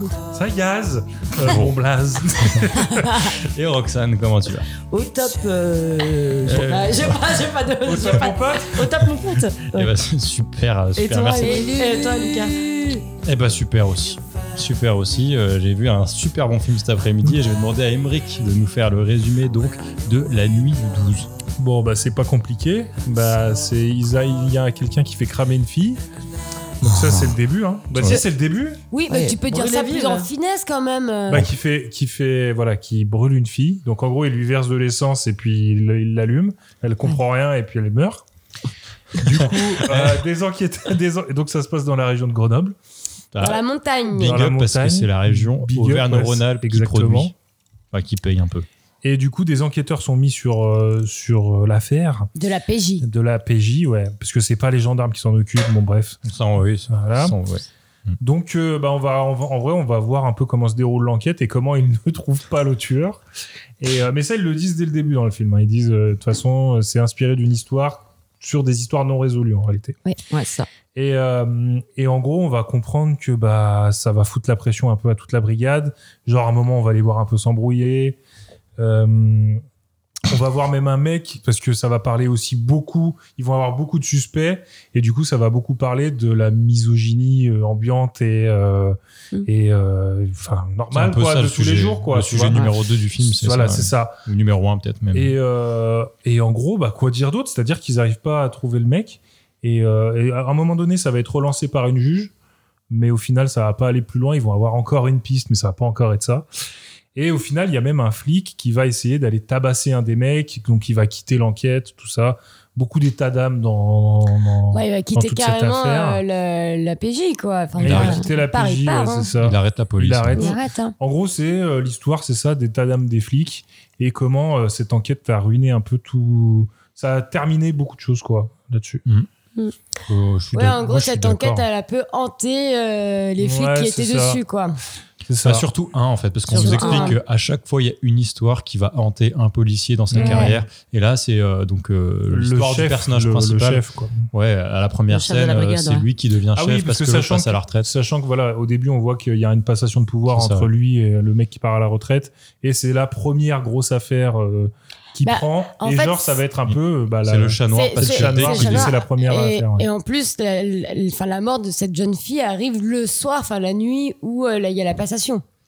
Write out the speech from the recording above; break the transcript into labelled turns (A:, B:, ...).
A: Ça gaze
B: Oh.
A: Bon blaze
B: Et Roxane, comment tu vas
C: Au top. Euh, j'ai
B: Euh,
C: pas, j'ai pas, j'ai pas de. j'ai pas de- Au top, mon pote.
B: Eh bah, super, super,
C: Et toi,
B: merci.
C: Émilie et toi, Lucas.
B: Eh bah super aussi. Super aussi. Euh, j'ai vu un super bon film cet après-midi et je vais demander à Emeric de nous faire le résumé donc de La Nuit du 12.
A: Bon, bah, c'est pas compliqué. Bah, c'est il y a- il y a quelqu'un qui fait cramer une fille. Donc, ça, c'est le début. Hein. Bah,
B: Ah. Ouais.
A: si, c'est le début.
D: Oui, mais
C: Ouais.
D: tu peux
C: Brûle
D: dire ça
C: la
D: plus
C: ville.
D: en finesse quand même. euh.
A: Bah, qui fait, qui fait, voilà, qui brûle une fille. Donc, en gros, il lui verse de l'essence et puis il il l'allume. Elle comprend rien et puis elle meurt. Du coup, euh, des enquêteurs. Des en- Donc, ça se passe dans la région de Grenoble. bah,
D: Dans la montagne.
B: Big
A: Dans la
B: up parce que
A: montagne.
B: c'est la région
A: Big up,
B: Auvergne-Rhône-Alpes
A: ouais,
B: qui
A: exactement.
B: produit. Enfin, qui paye un peu.
A: Et du coup, des enquêteurs sont mis sur, euh, sur euh, l'affaire
D: De la PJ.
A: de la PJ, ouais, parce que c'est pas les gendarmes qui s'en occupent. Bon, bref.
B: Ça, oui, ça.
A: Voilà.
B: ça, ouais.
A: Donc, euh, bah, on va, on va- en vrai, on va voir un peu comment se déroule l'enquête et comment ils ne trouvent pas le tueur. Et, euh, mais ça, ils le disent dès le début dans le film. hein. Ils disent, euh, de toute façon, euh, c'est inspiré d'une histoire sur des histoires non résolues en réalité.
C: Ouais, ouais, ça.
A: Et, euh, et en gros, on va comprendre que bah, ça va foutre la pression un peu à toute la brigade. Genre, à un moment, on va les voir un peu s'embrouiller. Euh, on va voir même un mec, parce que ça va parler aussi beaucoup. Ils vont avoir beaucoup de suspects. Et du coup, ça va beaucoup parler de la misogynie euh, ambiante et, euh,
D: Mm.
A: et euh, enfin,
B: C'est un
A: normale,
B: peu
A: quoi,
B: ça
A: de
B: le
A: tous
B: sujet.
A: les jours, quoi.
B: Le
A: tu
B: sujet
A: vois.
B: numéro 2 du film, c'est
A: Voilà,
B: ça.
A: c'est ça.
B: Ou numéro 1 peut-être même.
A: Et, euh, et en gros, bah, quoi dire d'autre C'est-à-dire qu'ils n'arrivent pas à trouver le mec. Et, euh, et à un moment donné, ça va être relancé par une juge. Mais au final, ça va pas aller plus loin. Ils vont avoir encore une piste, mais ça va pas encore être ça. Et au final, il y a même un flic qui va essayer d'aller tabasser un des mecs. Donc, il va quitter l'enquête, tout ça. Beaucoup d'états d'âme dans, dans-
D: Ouais, il va quitter
A: toute cette
D: carrément
A: affaire.
D: euh, le- la PJ, quoi. Enfin,
A: Il
D: voilà.
A: va quitter la
D: Il part, il
A: PJ,
D: part,
A: ouais,
D: hein.
A: c'est ça.
B: Il arrête la police.
A: Il arrête.
D: Il arrête, hein.
A: En gros, c'est euh, l'histoire, c'est ça, des tas d'âmes des flics et comment euh, cette enquête a ruiné un peu tout. Ça a terminé beaucoup de choses, quoi, là-dessus.
B: Mm. Euh, je suis
D: Mm. Ouais,
B: d'accord.
D: en
A: moi,
D: gros,
A: je suis
D: cette enquête,
A: d'accord.
D: elle a peu hanté euh, les flics
A: Ouais,
D: qui
A: c'est
D: étaient
A: ça.
D: dessus, quoi.
A: C'est
B: Bah, surtout un en fait, parce qu'on
D: Surtout
B: nous explique
D: un.
B: qu'à chaque fois il y a une histoire qui va hanter un policier dans sa
D: Ouais.
B: carrière. Et là c'est euh, donc euh, l'histoire du personnage
A: le- le
B: principal.
A: chef, quoi.
B: Ouais, à la
C: Le
B: première
C: chef de la
B: scène, euh,
C: brigade,
B: c'est
C: ouais.
B: lui qui devient
A: Ah
B: chef
A: oui, parce
B: parce
A: que
B: que l'autre
A: sachant
B: passe à
A: que-
B: la retraite.
A: Sachant que voilà, au début, on voit qu'il y a une passation de pouvoir
B: C'est ça.
A: entre lui et le mec qui part à la retraite, et c'est la première grosse affaire euh, qui
D: Bah,
A: prend.
D: en
A: Et
D: fait,
A: genre, ça va être un
B: c'est-
A: peu euh, bah, la-
B: C'est le chat noir
D: c'est-
B: parce
D: c'est-
B: que
D: c'est
B: dès
D: le
B: qu'il
D: chat
B: est-
D: noir.
A: c'est la première
D: Et,
A: affaire. ouais.
D: et en plus, la, la- la- enfin, la mort de cette jeune fille arrive le soir, enfin la nuit où euh, là, il y a la passation.